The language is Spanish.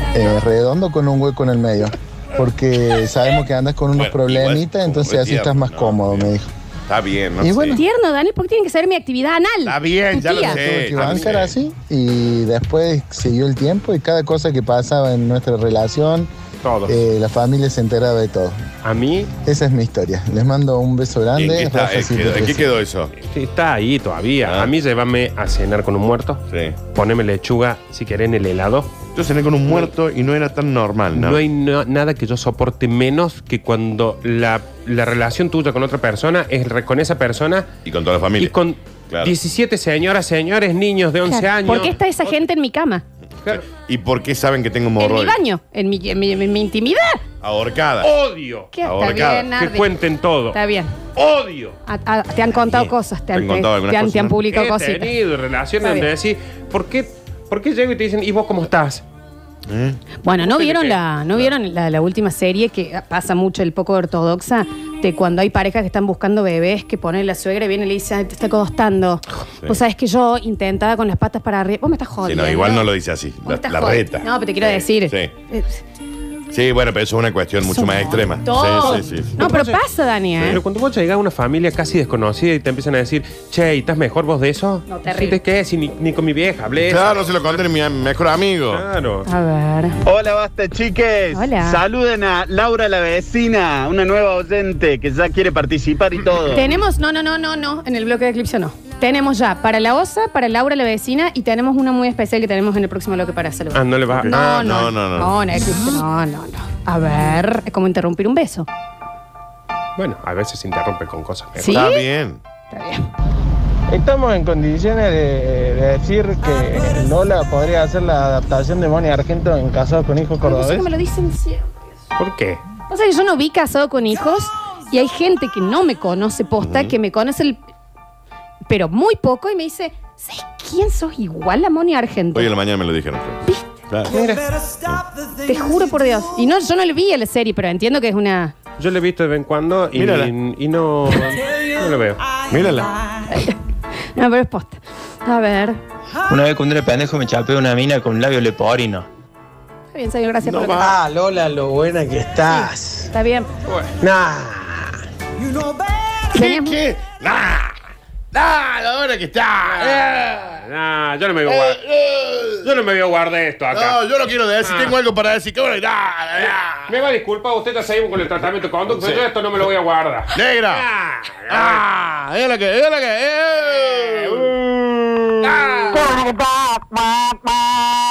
eh, redondo con un hueco en el medio. Porque sabemos que andas con unos Bueno, igual, problemitas, como entonces es así estás tierno, más ¿no? cómodo, me dijo. Está bien, ¿no? es sé. bueno. tierno, Dani, porque tienen que saber mi actividad anal. Está bien, Tu ya lo tía. sé. ya que lo bancar sé. así y después siguió el tiempo y cada cosa que pasaba en nuestra relación, eh, la familia se enteraba de todo. A mí. Esa es mi historia. Les mando un beso ¿Y en qué, grande. está- Rafa eh, Silva quedó- en qué Presi. quedó eso? Sí, este Está ahí todavía. Ah. A mí llévame a cenar con un muerto. Sí. Poneme lechuga, si querés, en el helado. Yo cené con un muerto y no era tan normal, ¿no? No hay no- nada que yo soporte menos que cuando la, la relación tuya con otra persona es re- con esa persona Y con toda la familia. y con Claro. 17 señoras, señores, niños de 11 Claro, años. ¿Por qué está esa gente en mi cama? ¿Y por qué saben que tengo En mi morroy? baño, en mi, en mi- en mi intimidad. Ahorcada. Eh, Odio. ¿Qué? Está Ahorcada. bien, Nardi. Que cuenten todo. Está bien. Odio. A- a- te han contado cosas, te han han, contado algunas te han- cosas, te han ¿no? publicado He cositas. tenido relaciones Está donde decís, ¿por qué, ¿por qué llego y te dicen, ¿y vos cómo estás? Bueno, ¿no ¿Ustedes vieron qué? la, no vieron la, la última serie que pasa mucho el poco ortodoxa de cuando hay parejas que están buscando bebés que pone la suegra y viene y le dice, "Ay, te está costando. Sí. Vos sabés que yo intentaba con las patas para arriba. Vos me estás Sí, jodiendo. no, igual no lo dice así. Vos me La, estás la jodiendo. reta. No, pero te quiero decir. Sí. eh, Sí, bueno, pero eso es una cuestión mucho más extrema. todo. Sí, sí, sí. sí. No, pero pasa, Dani, ¿eh? Pero cuando vos llegás a una familia casi desconocida y te empiezan a decir, che, ¿y estás mejor vos de eso? No, terrible. ¿De qué? Si ni, ni con mi vieja hablé. Eh, Claro, se lo conté a mi mejor amigo. Claro. A ver. Hola, basta, chiques. Hola. Saluden a Laura, la vecina, una nueva oyente que ya quiere participar y todo. Tenemos, no, no, no, no, no, en el bloque de Eclipse no. Tenemos ya para la OSA, para Laura la vecina y tenemos una muy especial que tenemos en el próximo bloque para saludar. Ah, no le vas a... No, Ah, no, no, no, no. No, no, Eclipse, no, no, no. A ver, es como interrumpir un beso. Ah. Bueno, a veces se interrumpe con cosas. mejor. ¿Sí? Está bien. Estamos en condiciones de, de decir que Lola podría hacer la adaptación de Moni Argento en Casados con Hijos No sé Cordobés. que me lo dicen siempre. ¿Por qué? O sea, yo no vi casado con hijos y hay gente que no me conoce posta, que me conoce el- pero muy poco y me dice, ¿sabes quién sos igual a Moni Argento? Hoy en la mañana me lo dijeron. Claro. Te juro por Dios. Y no, yo no le vi a la serie, pero entiendo que es una... Yo le he visto de vez en cuando y, Mírala. y no, no lo veo. Mírala. No, pero es posta. A ver. Una vez cuando era pendejo me chapé una mina con labio leporino. Está bien, señor, gracias por lo que- Ah, Lola, lo buena que estás. Está bien. Nah. ¿Qué? ¿Qué? ¡Nah! ¡Nah! ¡La hora que está! Ah. Eh. Nah, yo no me voy a guardar. Yo no me voy a guardar esto acá. No, yo lo quiero decir. Ah. Tengo algo para decir. ¿Qué hora? ¡Nah! nah. Me va a disculpar, usted ya seguimos con el tratamiento de conducta. Yo esto no me lo voy a guardar. ¡Negra! Ah, ¡Ah! ¡Es lo que! ¡Es lo que! eh. Ah.